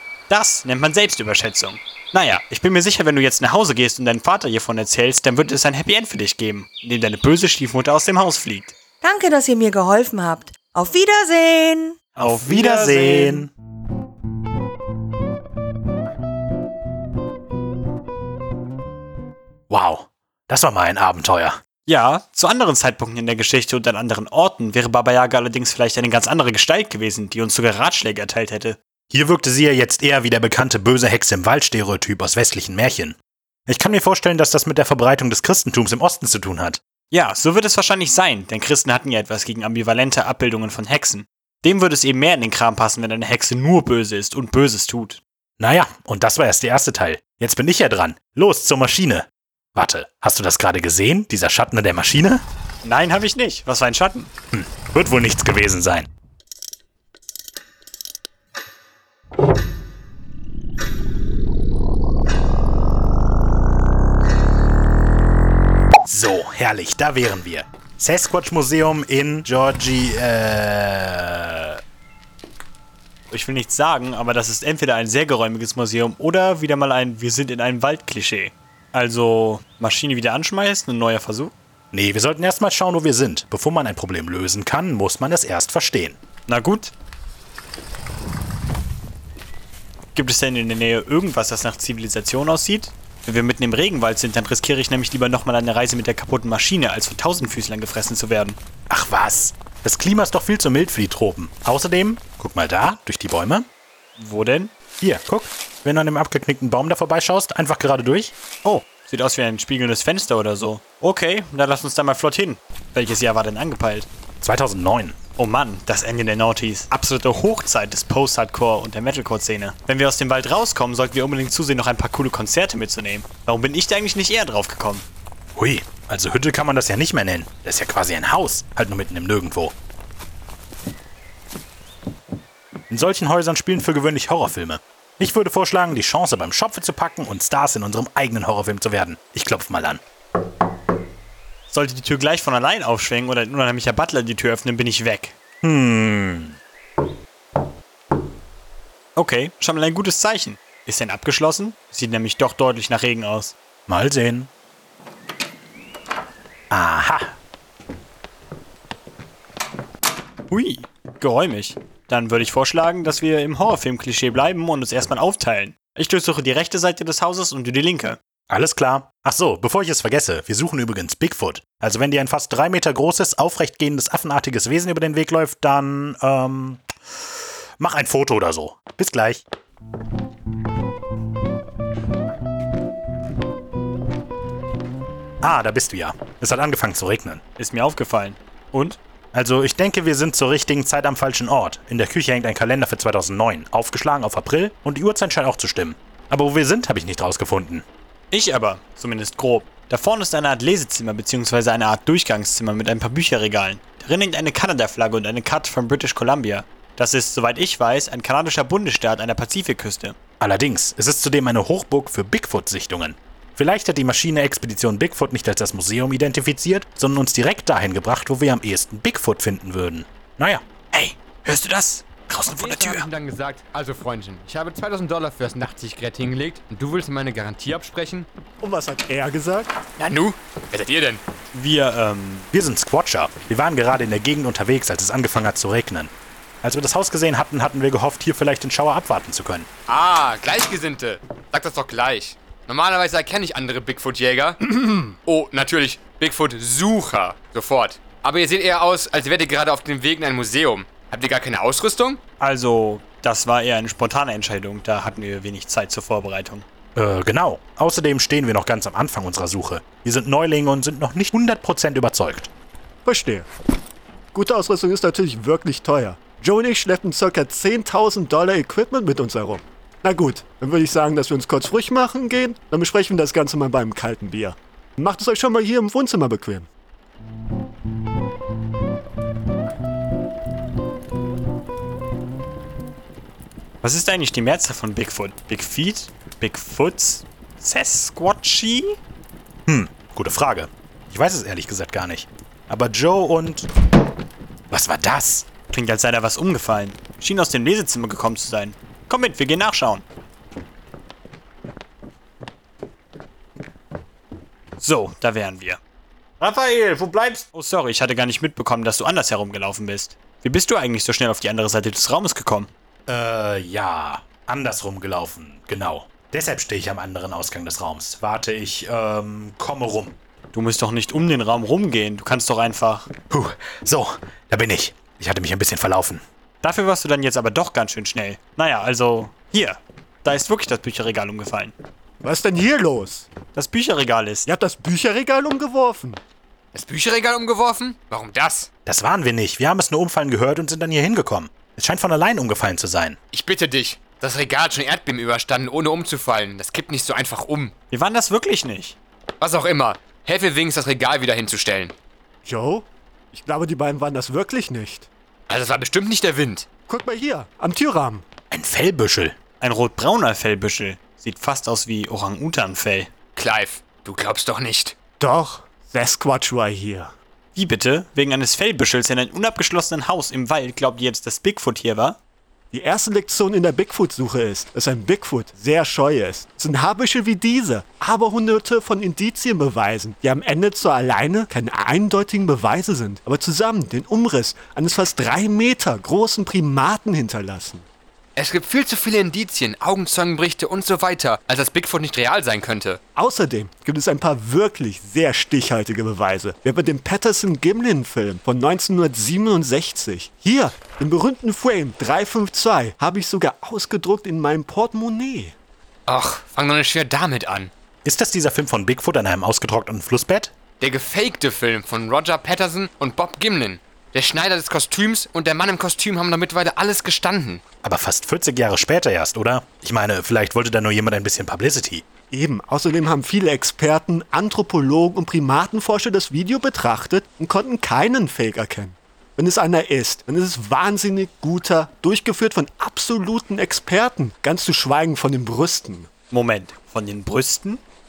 Das nennt man Selbstüberschätzung. Naja, ich bin mir sicher, wenn du jetzt nach Hause gehst und deinem Vater hiervon erzählst, dann wird es ein Happy End für dich geben, in dem deine böse Stiefmutter aus dem Haus fliegt. Danke, dass ihr mir geholfen habt. Auf Wiedersehen. Auf Wiedersehen. Wow, das war mal ein Abenteuer. Ja, zu anderen Zeitpunkten in der Geschichte und an anderen Orten wäre Baba Yaga allerdings vielleicht eine ganz andere Gestalt gewesen, die uns sogar Ratschläge erteilt hätte. Hier wirkte sie ja jetzt eher wie der bekannte böse Hexe im Wald-Stereotyp aus westlichen Märchen. Ich kann mir vorstellen, dass das mit der Verbreitung des Christentums im Osten zu tun hat. Ja, so wird es wahrscheinlich sein, denn Christen hatten ja etwas gegen ambivalente Abbildungen von Hexen. Dem würde es eben mehr in den Kram passen, wenn eine Hexe nur böse ist und Böses tut. Naja, und das war erst der erste Teil. Jetzt bin ich ja dran. Los zur Maschine. Warte, hast du das gerade gesehen? Dieser Schatten an der Maschine? Nein, habe ich nicht. Was für ein Schatten? Hm, wird wohl nichts gewesen sein. So, herrlich, da wären wir. Sasquatch-Museum in Georgie. Äh, Ich will nichts sagen, aber das ist entweder ein sehr geräumiges Museum oder wieder mal ein Wir sind in einem Wald-Klischee. Also Maschine wieder anschmeißen, ein neuer Versuch. nee, wir sollten erstmal schauen, wo wir sind. Bevor man ein Problem lösen kann, muss man es erst verstehen. Na gut. Gibt es denn in der Nähe irgendwas, das nach Zivilisation aussieht? Wenn wir mitten im Regenwald sind, dann riskiere ich nämlich lieber nochmal eine Reise mit der kaputten Maschine, als von Tausendfüßlern gefressen zu werden. Ach was, das Klima ist doch viel zu mild für die Tropen. Außerdem, guck mal da, durch die Bäume. Wo denn? Hier, guck. Wenn du an dem abgeknickten Baum da vorbeischaust, einfach gerade durch. Oh, Sieht aus wie ein spiegelndes Fenster oder so. Okay, dann lass uns da mal flott hin. Welches Jahr war denn angepeilt? 2009. Oh Mann, das Ende der Naughties. Absolute Hochzeit des Post-Hardcore und der Metalcore-Szene. Wenn wir aus dem Wald rauskommen, sollten wir unbedingt zusehen, noch ein paar coole Konzerte mitzunehmen. Warum bin ich da eigentlich nicht eher drauf gekommen? Hui, also Hütte kann man das ja nicht mehr nennen. Das ist ja quasi ein Haus, halt nur mitten im Nirgendwo. In solchen Häusern spielen für gewöhnlich Horrorfilme. Ich würde vorschlagen, die Chance beim Schopfe zu packen und Stars in unserem eigenen Horrorfilm zu werden. Ich klopf mal an. Sollte die Tür gleich von allein aufschwingen oder ein unheimlicher Butler die Tür öffnen, bin ich weg. Hm. Okay, schon mal ein gutes Zeichen. Ist denn abgeschlossen? Sieht nämlich doch deutlich nach Regen aus. Mal sehen. Aha. Hui, geräumig. Dann würde ich vorschlagen, dass wir im Horrorfilm-Klischee bleiben und uns erstmal aufteilen. Ich durchsuche die rechte Seite des Hauses und du die linke. Alles klar. Ach so, bevor ich es vergesse, wir suchen übrigens Bigfoot. Also wenn dir ein fast drei Meter großes, aufrecht gehendes, affenartiges Wesen über den Weg läuft, dann, ähm, mach ein Foto oder so. Bis gleich. Ah, da bist du ja. Es hat angefangen zu regnen. Ist mir aufgefallen. Und? Also, ich denke, wir sind zur richtigen Zeit am falschen Ort. In der Küche hängt ein Kalender für 2009, aufgeschlagen auf April und die Uhrzeit scheint auch zu stimmen. Aber wo wir sind, habe ich nicht rausgefunden. Ich aber, zumindest grob. Da vorne ist eine Art Lesezimmer bzw. eine Art Durchgangszimmer mit ein paar Bücherregalen. Darin hängt eine Kanada-Flagge und eine Karte von British Columbia. Das ist, soweit ich weiß, ein kanadischer Bundesstaat an der Pazifikküste. Allerdings, es ist zudem eine Hochburg für Bigfoot-Sichtungen. Vielleicht hat die Maschine Expedition Bigfoot nicht als das Museum identifiziert, sondern uns direkt dahin gebracht, wo wir am ehesten Bigfoot finden würden. Naja, Ey, hörst du das? Draußen von der Tür. Ich habe ihm dann gesagt, also Freundchen, ich habe 2000 Dollar fürs Nachtsichtgerät hingelegt und du willst meine Garantie absprechen? Und was hat er gesagt? Na nu, wer seid ihr denn? Wir, ähm, wir sind Squatcher. Wir waren gerade in der Gegend unterwegs, als es angefangen hat zu regnen. Als wir das Haus gesehen hatten, hatten wir gehofft, hier vielleicht den Schauer abwarten zu können. Ah, Gleichgesinnte. Sag das doch gleich. Normalerweise erkenne ich andere Bigfoot-Jäger. oh, natürlich, Bigfoot-Sucher. Sofort. Aber ihr seht eher aus, als wärt ihr gerade auf dem Weg in ein Museum. Habt ihr gar keine Ausrüstung? Also, das war eher eine spontane Entscheidung, da hatten wir wenig Zeit zur Vorbereitung. Äh, genau. Außerdem stehen wir noch ganz am Anfang unserer Suche. Wir sind Neulinge und sind noch nicht 100% überzeugt. Verstehe. Gute Ausrüstung ist natürlich wirklich teuer. Joe und ich schleppen ca. 10.000 Dollar Equipment mit uns herum. Na gut, dann würde ich sagen, dass wir uns kurz frisch machen gehen, dann besprechen wir das Ganze mal beim kalten Bier. Macht es euch schon mal hier im Wohnzimmer bequem. Was ist eigentlich die Mehrzahl von Bigfoot? Bigfeet? Bigfoots? Sasquatchy? Hm, gute Frage. Ich weiß es ehrlich gesagt gar nicht. Aber Joe und... Was war das? Klingt, als sei da was umgefallen. Schien aus dem Lesezimmer gekommen zu sein. Komm mit, wir gehen nachschauen. So, da wären wir. Raphael, wo bleibst Oh, sorry, ich hatte gar nicht mitbekommen, dass du anders herumgelaufen bist. Wie bist du eigentlich so schnell auf die andere Seite des Raumes gekommen? Äh, ja. Andersrum gelaufen. Genau. Deshalb stehe ich am anderen Ausgang des Raums. Warte, ich, ähm, komme rum. Du musst doch nicht um den Raum rumgehen. Du kannst doch einfach. Puh, so, da bin ich. Ich hatte mich ein bisschen verlaufen. Dafür warst du dann jetzt aber doch ganz schön schnell. Naja, also, hier. Da ist wirklich das Bücherregal umgefallen. Was ist denn hier los? Das Bücherregal ist. Ihr habt das Bücherregal umgeworfen. Das Bücherregal umgeworfen? Warum das? Das waren wir nicht. Wir haben es nur umfallen gehört und sind dann hier hingekommen. Es scheint von allein umgefallen zu sein. Ich bitte dich. Das Regal hat schon Erdbeben überstanden, ohne umzufallen. Das kippt nicht so einfach um. Wir waren das wirklich nicht. Was auch immer. Helfe wenigstens, das Regal wieder hinzustellen. Joe? Ich glaube, die beiden waren das wirklich nicht. Also, es war bestimmt nicht der Wind. Guck mal hier, am Türrahmen. Ein Fellbüschel. Ein rotbrauner Fellbüschel. Sieht fast aus wie Orang-Utan-Fell. Clive, du glaubst doch nicht. Doch, Sasquatch war hier. Wie bitte? Wegen eines Fellbüschels in einem unabgeschlossenen Haus im Wald glaubt ihr jetzt, dass Bigfoot hier war? Die erste Lektion in der Bigfoot-Suche ist, dass ein Bigfoot sehr scheu ist. Es sind Haarbüschel wie diese, aber hunderte von Indizien beweisen, die am Ende zwar alleine keine eindeutigen Beweise sind, aber zusammen den Umriss eines fast drei Meter großen Primaten hinterlassen. Es gibt viel zu viele Indizien, Augenzeugenberichte und so weiter, als dass Bigfoot nicht real sein könnte. Außerdem gibt es ein paar wirklich sehr stichhaltige Beweise. Wie bei dem Patterson-Gimlin-Film von 1967. Hier, im berühmten Frame 352, habe ich sogar ausgedruckt in meinem Portemonnaie. Ach, fang doch nicht schwer damit an. Ist das dieser Film von Bigfoot an einem ausgetrockneten Flussbett? Der gefakte Film von Roger Patterson und Bob Gimlin. Der Schneider des Kostüms und der Mann im Kostüm haben da mittlerweile alles gestanden. Aber fast 40 Jahre später erst, oder? Ich meine, vielleicht wollte da nur jemand ein bisschen Publicity. Eben, außerdem haben viele Experten, Anthropologen und Primatenforscher das Video betrachtet und konnten keinen Fake erkennen. Wenn es einer ist, dann ist es wahnsinnig guter, durchgeführt von absoluten Experten, ganz zu schweigen von den Brüsten. Moment, von den Brüsten?